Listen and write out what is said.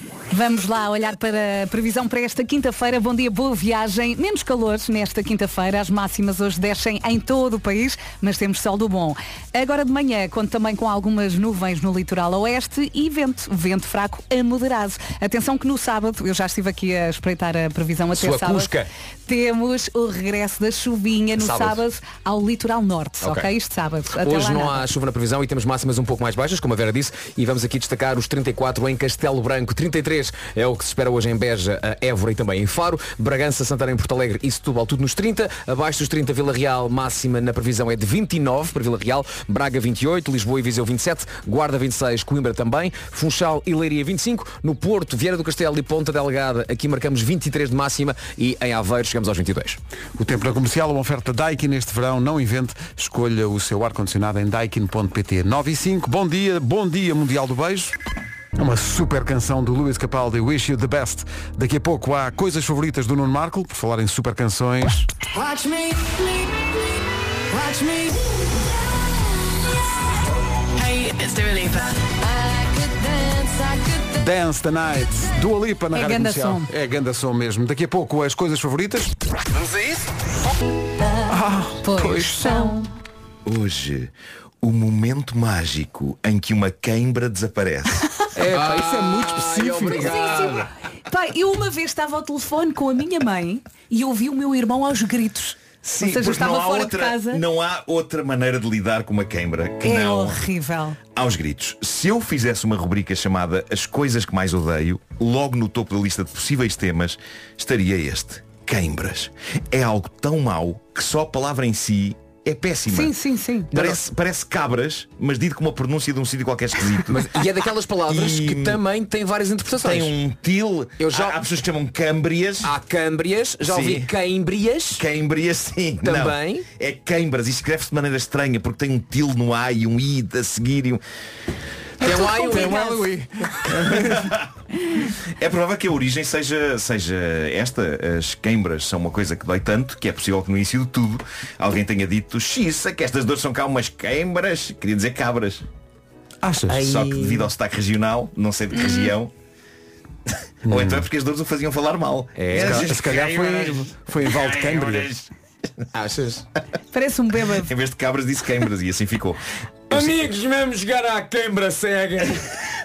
Vamos lá olhar para a previsão para esta quinta-feira. Bom dia, boa viagem. Menos calor nesta quinta-feira. As máximas hoje descem em todo o país, mas temos sol do bom. Agora de manhã, conto também com algumas nuvens no litoral oeste e vento, vento fraco a moderado. Atenção que no sábado, eu já estive aqui a espreitar a previsão até Sua sábado. cusca. Temos o regresso da chuvinha no Sábado. sábado, ao litoral norte, ok? Ok. Este sábado. Até Hoje lá não nada. há chuva na previsão e temos máximas um pouco mais baixas, como a Vera disse, e vamos aqui destacar os 34 em Castelo Branco, 33 é o que se espera hoje em Beja, a Évora e também em Faro, Bragança, Santarém, Porto Alegre e Setúbal, tudo nos 30, abaixo dos 30 Vila Real, máxima na previsão é de 29 para Vila Real, Braga 28, Lisboa e Viseu 27, Guarda 26, Coimbra também, Funchal e Leiria 25, no Porto, Vieira do Castelo e Ponta Delgada, aqui marcamos 23 de máxima e em Aveiro chegamos aos 22. O tempo na comercial, uma oferta Daikin este verão, não invente, escolha o seu ar-condicionado em daikin.pt. 9 e 5, bom dia, bom dia Mundial do Beijo. É Uma super canção do Luís Capaldi, Wish You the Best. Daqui a pouco há coisas favoritas do Nuno Marco, por falar em super canções. Watch me, watch me. Hey, it's Dua Lipa. I could dance, I could Dance the Night, Dua Lipa na É Rádio ganda Comercial. som. É ganda som mesmo. Daqui a pouco as coisas favoritas. Vamos a isso? pois são. Hoje, o momento mágico em que uma queimbra desaparece. É, pá, isso Ah, é muito específico. Sim, assim, sim. Pai, eu uma vez estava ao telefone com a minha mãe e ouvi o meu irmão aos gritos. Ou seja, eu porque estava há fora outra, de casa. Não há outra maneira de lidar com uma queimbra que é não horrível. aos gritos. Se eu fizesse uma rubrica chamada As Coisas que Mais Odeio, logo no topo da lista de possíveis temas estaria este. Queimbras. É algo tão mau que só a palavra em si é péssima. Sim, sim, sim. Parece, parece cabras, mas dito com uma pronúncia de um sítio qualquer esquisito. Mas- e é daquelas palavras E- que também têm várias interpretações. Tem um til. Eu Ah. já... Há, há pessoas que chamam câmbrias. Há câmbrias, já Sim. ouvi queimbrias. Queimbrias, sim. Também. Não. É queimbras. E escreve-se de maneira estranha porque tem um til no A e um I a seguir. E um... Tem um I e um Tem um I. I É provável que a origem seja, seja esta. As queimbras são uma coisa que dói tanto que é possível que no início de tudo alguém tenha dito xiça que estas dores são cá umas queimbras. Queria dizer cabras. Achas? Hum. Só que devido ao sotaque regional, não sei de que região. Ou então é porque as dores o faziam falar mal. É, se calhar- Essas se calhar foi- queimbras. foi em Val de Câmara. Queimbras. Achas? Parece um bêbado. Em vez de cabras disse queimbras e assim ficou. Amigos, vamos chegar à queimbra cega.